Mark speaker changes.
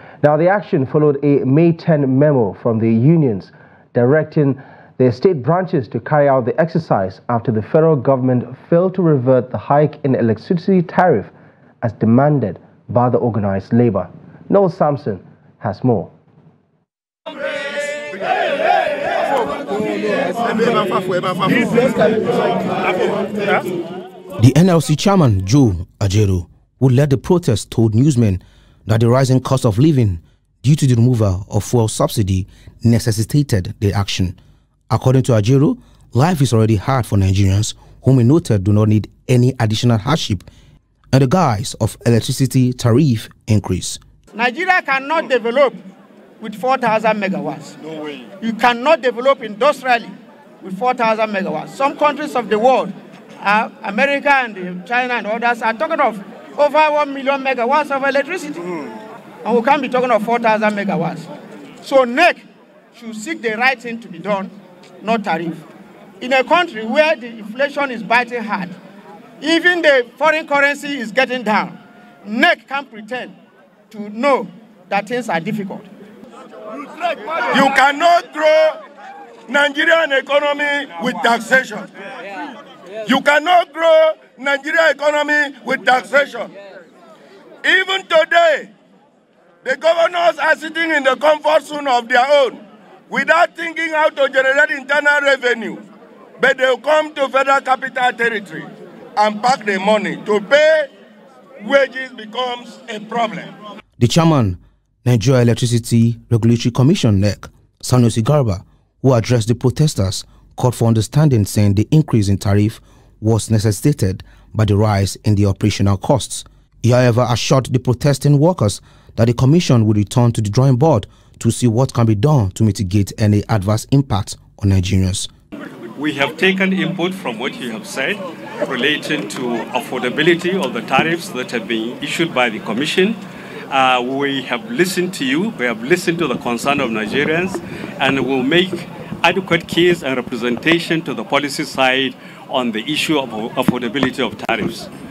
Speaker 1: Now, the action followed a May 10 memo from the unions directing their state branches to carry out the exercise after the federal government failed to revert the hike in electricity tariff as demanded by the organized labor. Noel Sampson has more.
Speaker 2: The NLC chairman, Joe Ajaero, who led the protest, told newsmen that the rising cost of living due to the removal of fuel subsidy necessitated the action. According to Ajaero, life is already hard for Nigerians, whom he noted do not need any additional hardship in the guise of electricity tariff increase.
Speaker 3: Nigeria cannot develop with 4,000 megawatts. No way. You cannot develop industrially with 4,000 megawatts. Some countries of the world, uh, America and China and others, are talking of over 1 million megawatts of electricity. Mm. And we can't be talking of 4,000 megawatts. So NERC should seek the right thing to be done, not tariff. In a country where the inflation is biting hard, even the foreign currency is getting down, NERC can't pretend to know that things are difficult.
Speaker 4: You cannot grow Nigerian economy with taxation. You cannot grow Nigerian economy with taxation. Even today, the governors are sitting in the comfort zone of their own without thinking how to generate internal revenue. But they'll come to federal capital territory and pack the money to pay wages becomes a problem.
Speaker 2: The chairman Nigeria Electricity Regulatory Commission NERC, Sanusi Garba, who addressed the protesters, called for understanding saying the increase in tariff was necessitated by the rise in the operational costs. He, however, assured the protesting workers that the commission would return to the drawing board to see what can be done to mitigate any adverse impact on Nigerians.
Speaker 5: We have taken input from what you have said relating to affordability of the tariffs that have been issued by the commission uh, we have listened to you, we have listened to the concern of Nigerians, and will make adequate case and representation to the policy side on the issue of affordability of tariffs.